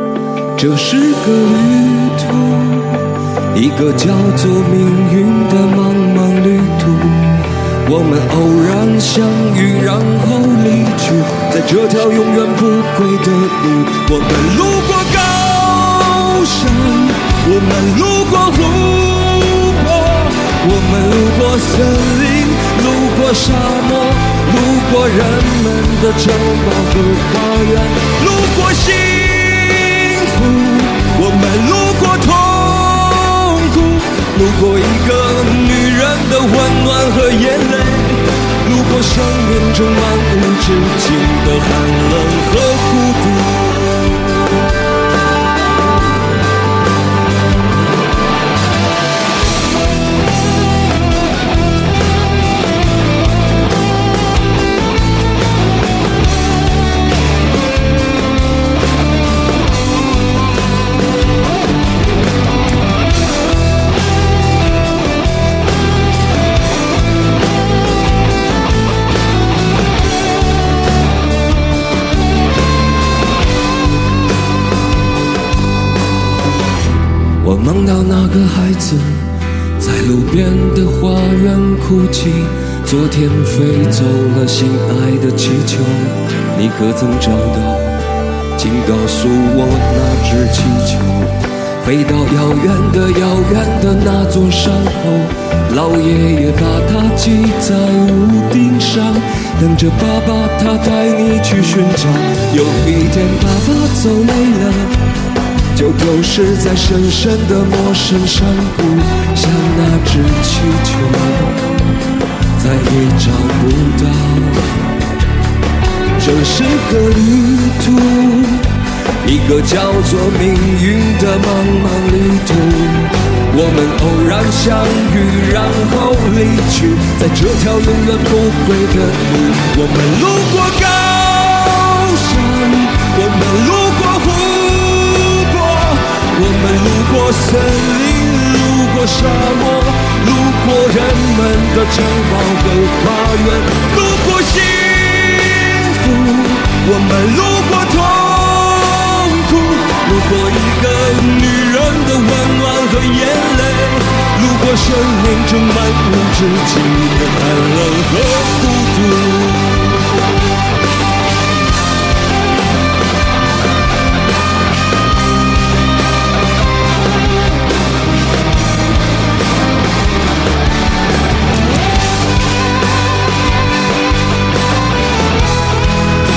这是个旅途，一个叫做命运的茫茫旅途。我们偶然相遇，然后离去，在这条永远不归的路。我们路过高山，我们路过湖泊，我们路过森林，路过沙漠，路过人们的城堡和花园，路过幸福，我们路过痛苦，路过一个女。人的温暖和眼泪，路过生命中漫无止境的寒冷和孤独。我梦到那个孩子在路边的花园哭泣，昨天飞走了心爱的气球，你可曾找到？请告诉我那只气球飞到遥远的遥远的那座山后，老爷爷把它系在屋顶上，等着爸爸他带你去寻找。有一天爸爸走累了。就丢失在深深的陌生山谷，像那只气球，再也找不到。这是个旅途，一个叫做命运的茫茫旅途。我们偶然相遇，然后离去，在这条永远不归的路。我们路过高山，我们路过湖。我们路过森林，路过沙漠，路过人们的城堡和花园，路过幸福，我们路过痛苦，路过一个女人的温暖和眼泪，路过生命中漫无止境的寒冷和孤独。